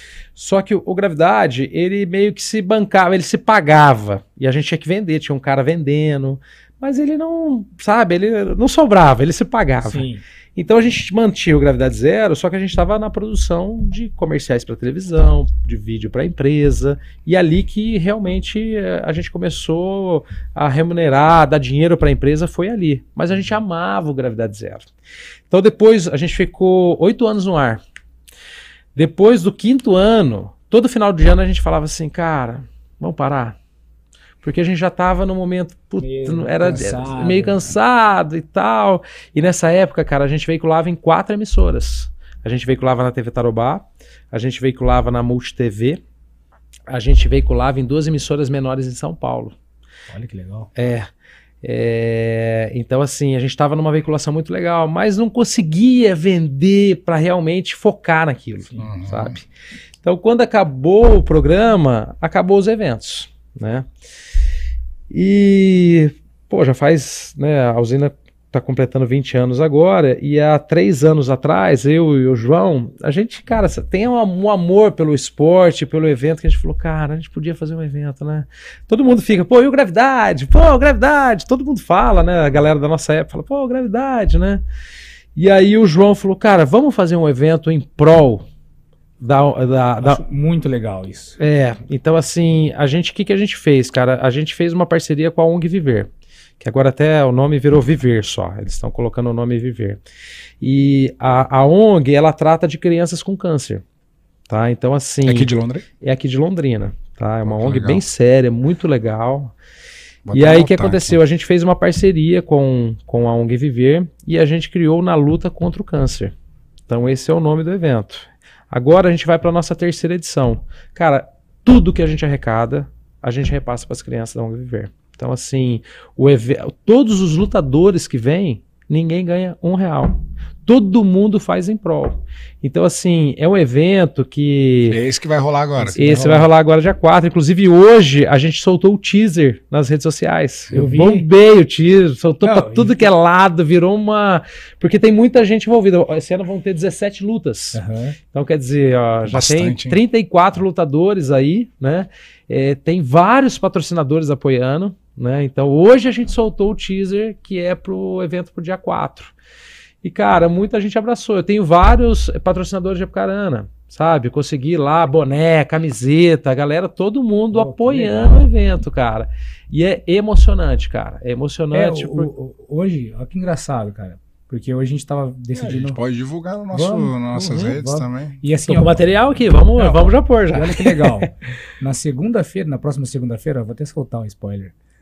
Só que o, o Gravidade, ele meio que se bancava, ele se pagava, e a gente tinha que vender, tinha um cara vendendo, mas ele não, sabe, ele não sobrava, ele se pagava. Sim. Então a gente mantinha o Gravidade Zero, só que a gente estava na produção de comerciais para televisão, de vídeo para empresa, e ali que realmente eh, a gente começou a remunerar, dar dinheiro para a empresa, foi ali. Mas a gente amava o Gravidade Zero. Então depois a gente ficou oito anos no ar. Depois do quinto ano, todo final de ano a gente falava assim, cara, vamos parar porque a gente já estava no momento, puto, meio era cansado, meio cansado e tal. E nessa época, cara, a gente veiculava em quatro emissoras. A gente veiculava na TV Tarobá, a gente veiculava na Multi TV, a gente veiculava em duas emissoras menores em São Paulo. Olha que legal. É. é então, assim, a gente estava numa veiculação muito legal, mas não conseguia vender para realmente focar naquilo, Sim. sabe? Então, quando acabou o programa, acabou os eventos, né? E, pô, já faz, né, a usina está completando 20 anos agora, e há três anos atrás, eu e o João, a gente, cara, tem um, amor pelo esporte, pelo evento, que a gente falou, cara, a gente podia fazer um evento, né? Todo mundo fica, pô, e o Gravidade? Pô, Gravidade! Todo mundo fala, né? A galera da nossa época fala, pô, Gravidade, né? E aí o João falou, cara, vamos fazer um evento em prol Muito legal isso. É, então assim, a gente, o que, que a gente fez, cara? A gente fez uma parceria com a ONG Viver, que agora até o nome virou Viver só, eles estão colocando o nome Viver. E a, a ONG, ela trata de crianças com câncer, tá? Então assim... É aqui de Londrina? É aqui de Londrina, tá? É uma ONG legal. bem séria, muito legal. e aí o que aconteceu? Aqui. A gente fez uma parceria com, com a ONG Viver e a gente criou na luta contra o câncer. Então esse é o nome do evento. Agora a gente vai para nossa terceira edição. Cara, tudo que a gente arrecada, a gente repassa para as crianças da ONG Viver. Então, assim, o todos os lutadores que vêm, ninguém ganha um real todo mundo faz em prol. Então, assim, é um evento que. É esse que vai rolar agora. Esse vai rolar. vai rolar, agora dia 4. Inclusive, hoje a gente soltou o teaser nas redes sociais. Eu, Eu vi. bombei o teaser, soltou pra tudo que é lado, virou uma. Porque tem muita gente envolvida. Esse ano vão ter 17 lutas. Uhum. Então, quer dizer, ó, já Bastante, tem 34 hein? lutadores aí, né? É, tem vários patrocinadores apoiando. Né? Então, hoje a gente soltou o teaser que é pro evento pro dia 4. E, cara, muita gente abraçou. Eu tenho vários patrocinadores de Apucarana, sabe? Consegui lá boné, camiseta, galera, todo mundo apoiando o evento, cara. E é emocionante, cara. É emocionante. É, o, o, hoje, olha que engraçado, cara. Porque hoje a gente tava decidindo. É, a gente pode divulgar no nosso, vamos, nossas vamos, redes vamos. também. E assim, o material aqui, vamos, Não, vamos já pôr já. Olha que legal. na segunda-feira, na próxima segunda-feira, vou até soltar um spoiler